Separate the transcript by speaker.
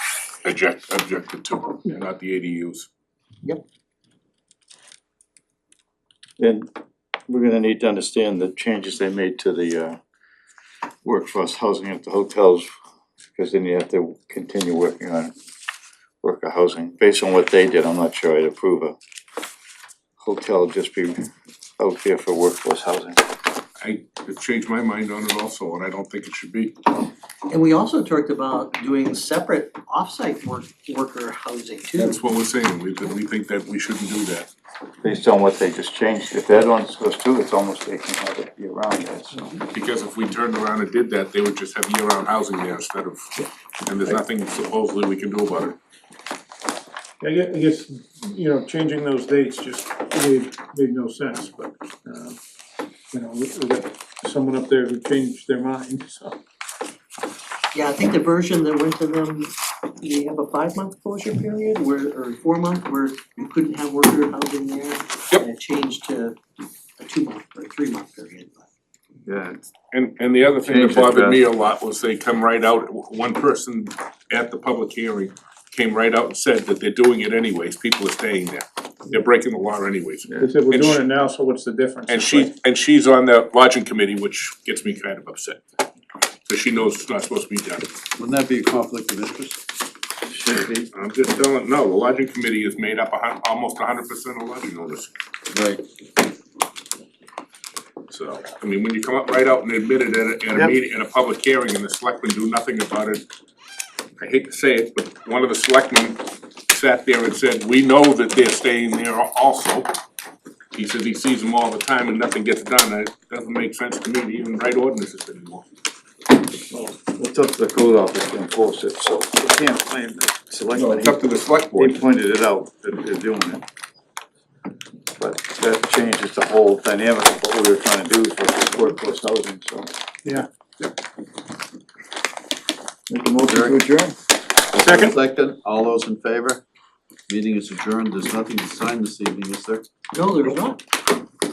Speaker 1: object, objected to,
Speaker 2: Yeah.
Speaker 1: not the ADUs.
Speaker 3: And we're gonna need to understand the changes they made to the uh workforce housing at the hotels. Cause then you have to continue working on worker housing, based on what they did, I'm not sure I'd approve a hotel just be out there for workforce housing.
Speaker 1: I changed my mind on it also, and I don't think it should be.
Speaker 2: and we also talked about doing separate off-site work, worker housing too.
Speaker 1: That's what we're saying, we, that we think that we shouldn't do that.
Speaker 3: Based on what they just changed, if that one goes through, it's almost they can have it year round, that's
Speaker 1: Because if we turned around and did that, they would just have year-round housing there instead of, and there's nothing supposedly we can do about it.
Speaker 4: I guess, I guess, you know, changing those dates just made, made no sense, but, uh, you know, we, we got someone up there who changed their mind, so.
Speaker 2: Yeah, I think the version that went to them, you have a five-month closure period where, or four-month where you couldn't have worker housing there. And it changed to a two-month or a three-month period, but.
Speaker 3: Yeah.
Speaker 1: And and the other thing
Speaker 3: Change
Speaker 1: that
Speaker 3: it,
Speaker 1: bothered
Speaker 3: Beth.
Speaker 1: me a lot was they come right out, w- one person at the public hearing came right out and said that they're doing it anyways, people are staying there. They're breaking the law anyways.
Speaker 4: They said, we're
Speaker 1: And she-
Speaker 4: doing it now, so what's the difference?
Speaker 1: And
Speaker 4: It's
Speaker 1: she,
Speaker 4: like,
Speaker 1: and she's on the lodging committee, which gets me kind of upset. Cause she knows it's not supposed to be done.
Speaker 5: Wouldn't that be a conflict of interest?
Speaker 3: Should be,
Speaker 1: I'm just telling, no, the lodging committee is made up a hun- almost hundred percent of lodging owners.
Speaker 5: Right.
Speaker 1: So, I mean, when you come up right out and admit it at a, at a
Speaker 3: Yep.
Speaker 1: meeting, at a public hearing, and the selectmen do nothing about it. I hate to say it, but one of the selectmen sat there and said, we know that they're staying there also. He says he sees them all the time and nothing gets done, it doesn't make sense to me to even write ordinances anymore.
Speaker 3: it's up to the code office to enforce it, so you can't blame the
Speaker 1: No,
Speaker 3: selectmen,
Speaker 1: it's up to the select
Speaker 3: They
Speaker 1: board,
Speaker 3: pointed it out that they're doing it. But that changes the whole dynamic of what we were trying to do for workforce housing, so.
Speaker 4: Yeah.
Speaker 3: Make a motion to adjourn.
Speaker 4: Second.
Speaker 5: Second, all those in favor? Meeting is adjourned, there's nothing to sign this evening, is there?
Speaker 2: No, there's not.